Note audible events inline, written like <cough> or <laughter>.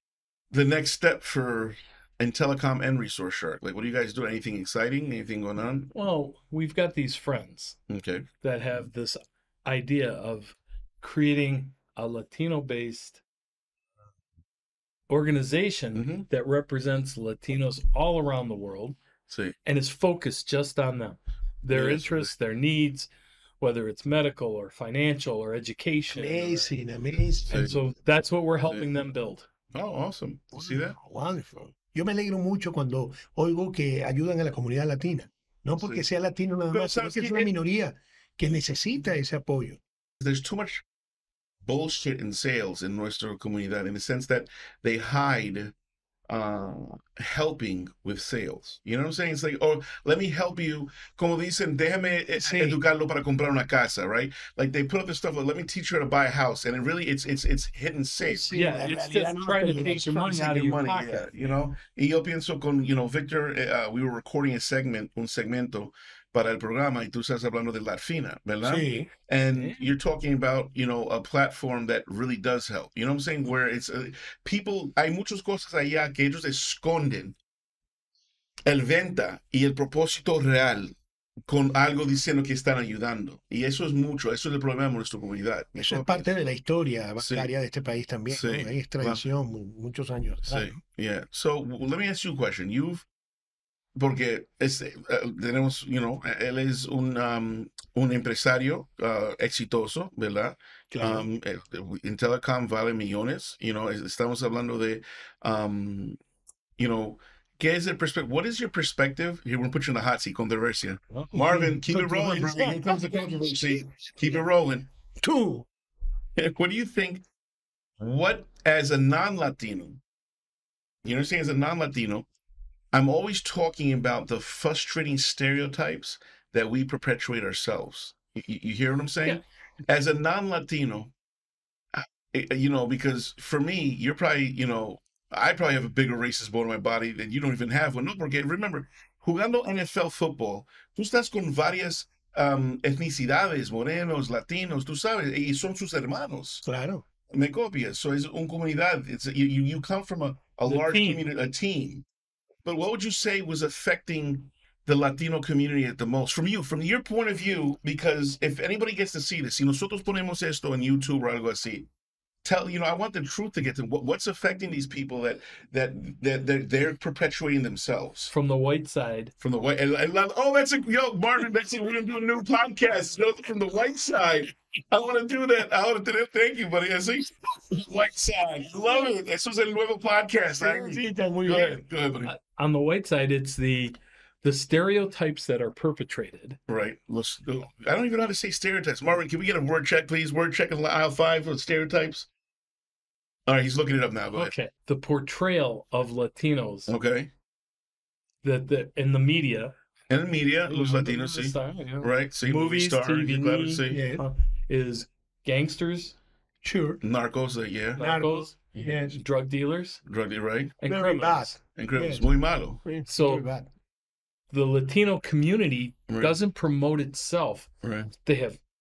the next step for Intellicom and resource shark? Like what do you guys do anything exciting? Anything going on? Well, we've got these friends okay. that have this idea of creating a Latino based organization Mhm. that represents Latinos all around the world see. and is focused just on them, their interests, their needs, whether it's medical or financial or education. or- Amazing, amazing. and so that's what we're helping them build. oh awesome you see that Wonderful. Yo me alegro mucho cuando oigo que ayudan a la comunidad latina. No porque sea latino nada más, sino sabes que es una eh, minoría que necesita ese apoyo. there's too much bullshit in sales in nuestra comunidad in the sense that they hide uh helping with sales you know what i'm saying it's like oh let me help you como dicen déjame eh, Sí. educarlo para comprar una casa right like they put up this stuff like let me teach you how to buy a house and it really it's it's it's hidden sales Sí, yeah, la it's just trying to take ayuda. money out of Your your money, pocket. yeah, you know y yo pienso con you know Victor uh, we were recording a segment un segmento para el programa y tú estás hablando de Latfina ¿verdad? Sí, and Yeah. you're talking about you know a platform that really does help you know what i'm saying where it's uh, people hay muchas cosas allá que ellos esconden el venta y el propósito real con algo diciendo que están ayudando y eso es mucho eso es el problema de nuestra comunidad eso es parte de la historia Sí. bancaria de este país también. ¿no? Sí, Hay tradición mu- muchos años. atrás, Sí, ¿no? yeah. So let me ask you a question. You've porque este, uh, tenemos, you know, él es un um, un empresario uh, exitoso, ¿verdad? Claro. Um, eh, en telecom vale millones, you know, es- estamos hablando de, um, you know, ¿qué es el perspective? What is your perspective? Here, we're put you in the hot seat, controversia. Marvin, keep it rolling, bro. Here comes the controversy. Keep it rolling. Two. <laughs> What do you think? What, as a non Latino, you understand, as a non Latino, I'm always talking about the frustrating stereotypes that we perpetuate ourselves. You, you- hear what I'm saying? As a non Latino, you know, because for me, you're probably, you know, I probably have a bigger racist bone in my body than you don't even have one. No, porque remember, jugando NFL football, tú estás con varias um, etnicidades, morenos, latinos, tú sabes, y son sus hermanos. claro. Me copias. So it's un comunidad. It's you, you you come from a, a The large team. community, a team. But what would you say was affecting the Latino community at the most from you, from your point of view? Because if anybody gets to see this, si nosotros ponemos esto en YouTube or algo así, tell you know I want the truth to get to what, what's affecting these people that that that they're, they're perpetuating themselves From the white side, from the white. And, and, oh, that's a yo, Marvin. That's it. We're gonna do a new podcast. You know, from the white side. I want to do that. I want to do that. Thank you, buddy. I see white side. Love it. Eso es el nuevo podcast. I- Sí, Go ahead. Go ahead, buddy. Uh, on the white side, it's the the stereotypes that are perpetrated. Right. Let's. I don't even know how to say stereotypes. Marvin, can we get a word check, please? Word check in aisle five for stereotypes. All right, he's looking it up now. Go ahead. Okay, the portrayal of Latinos Okay. that the in the media, In the media, los Latinos, the see. style, yeah, Right. See, movie Movies, stars. TV, you glad to see. Yeah, uh, is gangsters, sure. Narcos, uh, yeah. narcos, Yes. drug dealers, Drug dealer, right? and Very criminals. And criminals. Yes. Muy malo. So- Very bad. The Latino community Right. doesn't promote itself. Right. They have great